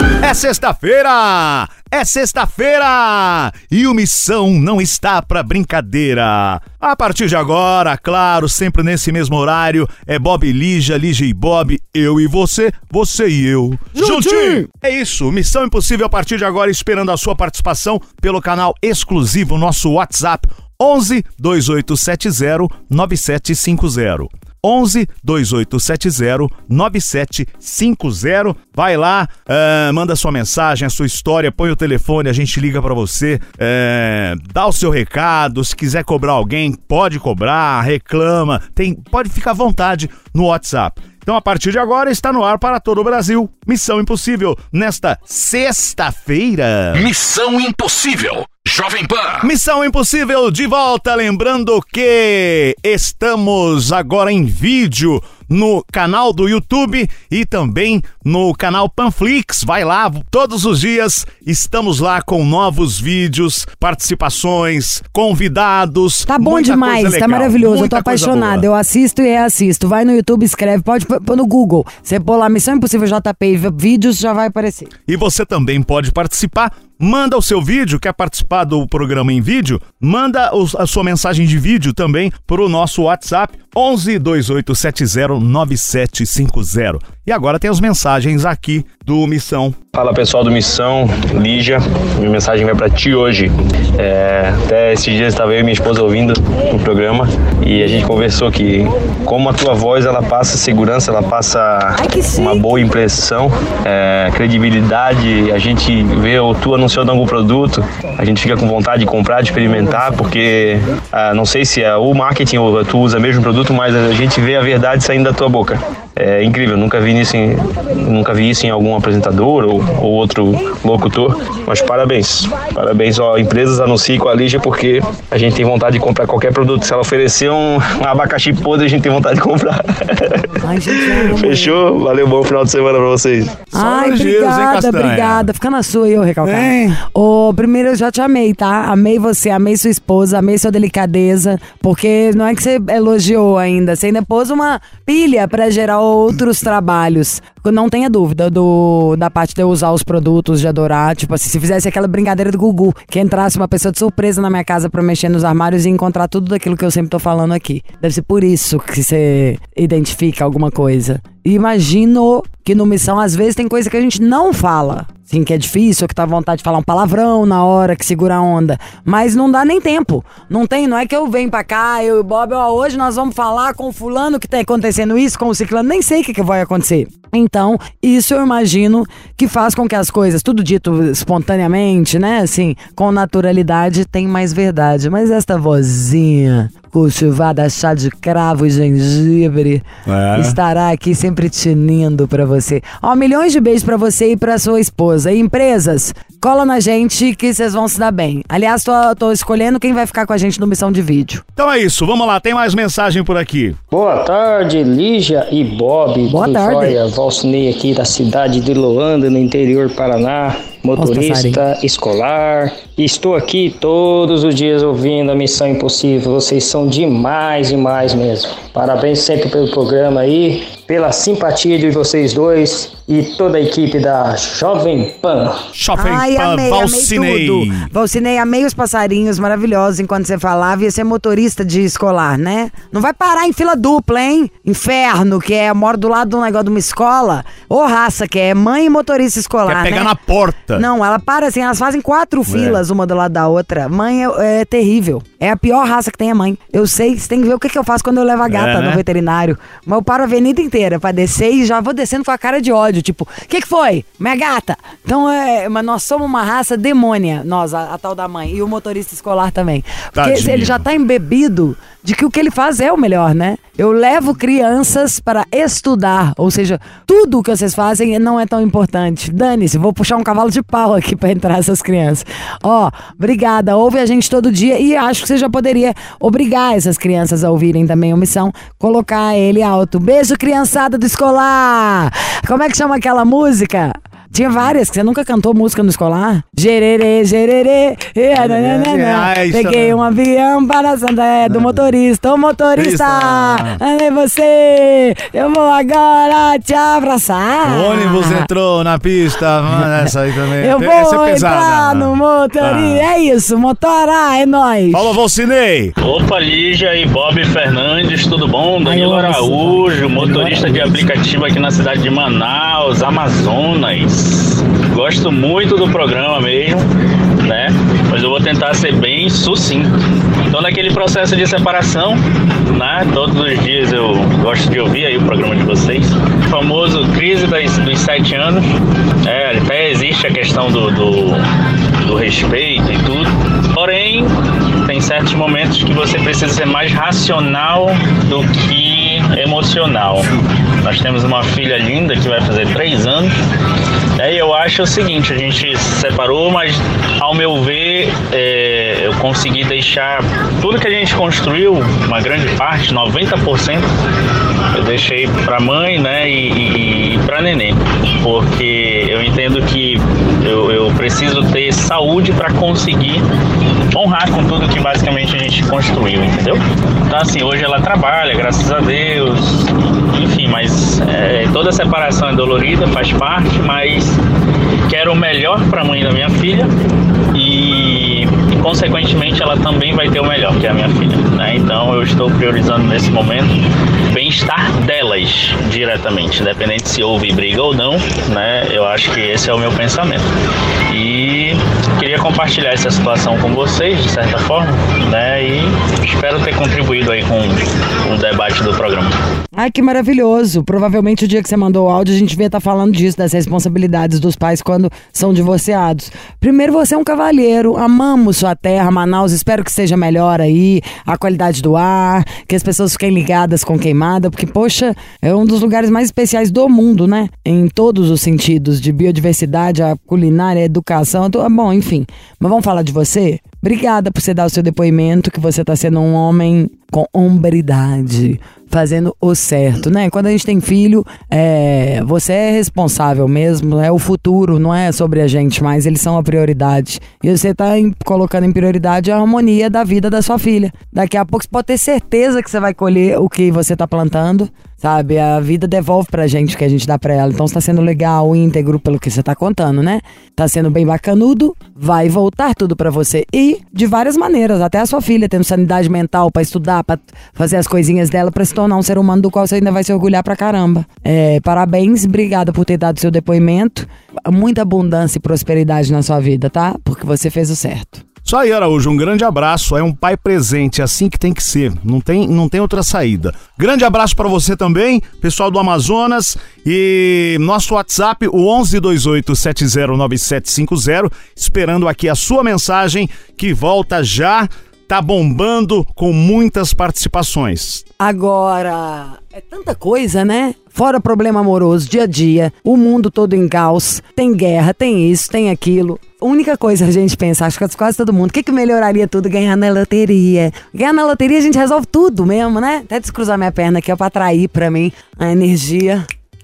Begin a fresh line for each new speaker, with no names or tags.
É sexta-feira! É sexta-feira! E o Missão não está pra brincadeira. A partir de agora, claro, sempre nesse mesmo horário, é Bob e Lígia, Lígia e Bob, eu e você, você e eu.
Juntinho!
É isso, Missão Impossível a partir de agora, esperando a sua participação pelo canal exclusivo, nosso WhatsApp 11 2870 9750. 11 2870 9750. Vai lá, é, manda sua mensagem, a sua história, põe o telefone, a gente liga pra você, é, dá o seu recado. Se quiser cobrar alguém, pode cobrar, reclama, tem, pode ficar à vontade no WhatsApp. Então, a partir de agora, está no ar para todo o Brasil. Missão Impossível, nesta sexta-feira.
Missão Impossível. Jovem Pan.
Missão Impossível de volta, lembrando que estamos agora em vídeo no canal do YouTube e também no canal Panflix. Vai lá, todos os dias estamos lá com novos vídeos, participações, convidados.
Tá bom
muita
demais,
coisa
tá maravilhoso. Eu tô apaixonada. Eu assisto e reassisto. Vai no YouTube, escreve, pode pôr no Google. Você pôr lá Missão Impossível JP e vídeos, já vai aparecer.
E você também pode participar. Manda o seu vídeo, quer participar do programa em vídeo? Manda a sua mensagem de vídeo também para o nosso WhatsApp 11 2870 9750. E agora tem as mensagens aqui do Missão.
Fala pessoal do Missão, Lígia, minha mensagem vai pra ti hoje. É, até esses dias estava eu e minha esposa ouvindo o programa e a gente conversou que como a tua voz ela passa segurança, ela passa uma boa impressão, é, credibilidade, a gente vê o tu anunciando algum produto, a gente fica com vontade de comprar, de experimentar, porque ah, não sei se é o marketing ou tu usa o mesmo produto, mas a gente vê a verdade saindo da tua boca. É incrível, nunca vi isso em, nunca vi isso em algum apresentador ou, ou outro locutor, mas parabéns. Parabéns, ó, empresas anunciem com a Lígia porque a gente tem vontade de comprar qualquer produto. Se ela oferecer um, um abacaxi podre, a gente tem vontade de comprar.
Ai, gente.
Fechou? Valeu, bom final de semana pra vocês.
Ai, obrigada, obrigada. Fica na sua aí, eu recalcar.
Hein?
Ô, primeiro eu já te amei, tá? Amei você, amei sua esposa, amei sua delicadeza, porque não é que você elogiou ainda, você ainda pôs uma pilha pra gerar outros trabalhos. Não tenha dúvida do, da parte de eu usar os produtos, de adorar. Tipo assim, se fizesse aquela brincadeira do Gugu, que entrasse uma pessoa de surpresa na minha casa pra mexer nos armários e encontrar tudo daquilo que eu sempre tô falando aqui. Deve ser por isso que você identifica alguma coisa. Imagino que no Missão, às vezes, tem coisa que a gente não fala. Sim, que é difícil, que tá à vontade de falar um palavrão na hora que segura a onda. Mas não dá nem tempo. Não tem, não é que eu venho pra cá, eu e o Bob, ó, hoje nós vamos falar com o fulano que tá acontecendo isso, com o ciclano, nem sei o que, que vai acontecer. Então, isso eu imagino que faz com que as coisas, tudo dito espontaneamente, né, assim, com naturalidade, tem mais verdade. Mas esta vozinha cultivada, chá de cravo e gengibre,
É.
estará aqui sempre tinindo pra você. Ó, milhões de beijos pra você e pra sua esposa. E empresas, cola na gente que vocês vão se dar bem. Aliás, tô, tô escolhendo quem vai ficar com a gente no Missão de Vídeo.
Então é isso, vamos lá, tem mais mensagem por aqui.
Boa tarde, Lígia e Bob.
Boa tarde.
jóia? Valcinei aqui da cidade de Loanda, no interior do Paraná, motorista escolar. Estou aqui todos os dias ouvindo a Missão Impossível. Vocês são demais, demais mesmo. Parabéns sempre pelo programa aí, pela simpatia de vocês dois e toda a equipe da Jovem Pan.
Shopping
Ai,
Pan
amei,
Valcinei.
amei tudo. Valcinei, amei os passarinhos maravilhosos enquanto você falava. Ia ser motorista de escolar, né? Não vai parar em fila dupla, hein? Inferno, que é, moro do lado de um negócio de uma escola. Ô raça, que é mãe e motorista escolar,
Quer pegar
né?
na porta.
Não, ela para assim, elas fazem
É.
quatro filas uma do lado da outra. Mãe é, é terrível. É a pior raça que tem a mãe. Eu sei, você tem que ver o que, que eu faço quando eu levo a gata
É, né?
no veterinário. Mas eu paro a avenida inteira pra descer e já vou descendo com a cara de ódio. Tipo, o que, que foi? Minha gata. Então, é, mas nós somos uma raça demônia, nós, a, a tal da mãe. E o motorista escolar também. Porque
Tadinho.
ele já tá embebido de que o que ele faz é o melhor, né? Eu levo crianças para estudar, ou seja, tudo o que vocês fazem não é tão importante. Dane-se, vou puxar um cavalo de pau aqui para entrar essas crianças. Ó, obrigada, ouve a gente todo dia e acho que você já poderia obrigar essas crianças a ouvirem também o Missão, colocar ele alto. Beijo, criançada do escolar! Como é que chama aquela música? Tinha várias, que você nunca cantou música no escolar? Gererê, gererê. é, nananana.
Ah, isso
Peguei
é-
um avião para Santé do motorista. Ô motorista, é você. Eu vou agora te abraçar.
O ônibus entrou na pista, mano, essa aí também.
Eu
essa
vou
é pesada.
entrar no motorista. É isso, motora, é nóis.
Fala, Valcinei.
Opa, Lígia e Bob Fernandes, tudo bom? Danilo Araújo, motorista de aplicativo aqui na cidade de Manaus, Amazonas. Gosto muito do programa mesmo, né? Mas eu vou tentar ser bem sucinto. Então, naquele processo de separação, né? Todos os dias eu gosto de ouvir aí o programa de vocês. O famoso crise das- dos sete anos. É, até existe a questão do, do, do respeito e tudo. Porém, tem certos momentos que você precisa ser mais racional do que emocional. Nós temos uma filha linda que vai fazer três anos. E eu acho o seguinte, a gente se separou, mas ao meu ver, é, eu consegui deixar tudo que a gente construiu, uma grande parte, 90%, eu deixei para mãe, né, e, e para neném, porque eu entendo que eu, eu preciso ter saúde para conseguir honrar com tudo que basicamente a gente construiu, entendeu? Então assim, hoje ela trabalha, graças a Deus, enfim, mas é, toda separação é dolorida, faz parte, mas quero o melhor para a mãe da minha filha e, consequentemente ela também vai ter o melhor, que é a minha filha. Né? Então eu estou priorizando nesse momento o bem-estar delas diretamente, independente se houve briga ou não, né? Eu acho que esse é o meu pensamento. E queria compartilhar essa situação com vocês, de certa forma, né? E espero ter contribuído aí com, com o debate do programa.
Ai, que maravilhoso. Provavelmente o dia que você mandou o áudio, a gente devia estar falando disso, das responsabilidades dos pais quando são divorciados. Primeiro, você é um cavalheiro, amamos sua terra, Manaus, espero que seja melhor aí, a qualidade do ar, que as pessoas fiquem ligadas com queimada, porque, poxa, é um dos lugares mais especiais do mundo, né? Em todos os sentidos, de biodiversidade, a culinária, a educação, to- bom, enfim. Mas vamos falar de você? Obrigada por você dar o seu depoimento, que você está sendo um homem com hombridade, fazendo o certo, né? Quando a gente tem filho, é, você é responsável mesmo, é o futuro, não é sobre a gente, mas eles são a prioridade. E você tá em- colocando em prioridade a harmonia da vida da sua filha. Daqui a pouco você pode ter certeza que você vai colher o que você tá plantando. Sabe, a vida devolve pra gente o que a gente dá pra ela. Então, se tá sendo legal, íntegro, pelo que você tá contando, né? Tá sendo bem bacanudo, vai voltar tudo pra você. E de várias maneiras, até a sua filha tendo sanidade mental pra estudar, pra fazer as coisinhas dela, pra se tornar um ser humano do qual você ainda vai se orgulhar pra caramba. É, parabéns, obrigada por ter dado seu depoimento. Muita abundância e prosperidade na sua vida, tá? Porque você fez o certo.
Isso aí, Araújo, um grande abraço. É um pai presente, é assim que tem que ser. Não tem, não tem outra saída. Grande abraço pra você também, pessoal do Amazonas. E nosso WhatsApp, o 1128709750, esperando aqui a sua mensagem que volta já. Tá bombando com muitas participações.
Agora, é tanta coisa, né? Fora problema amoroso, dia a dia, o mundo todo em caos, tem guerra, tem isso, tem aquilo. A única coisa a gente pensa, acho que quase todo mundo, o que, que melhoraria tudo? Ganhar na loteria. Ganhar na loteria a gente resolve tudo mesmo, né? Até descruzar minha perna aqui, ó, pra atrair pra mim a energia,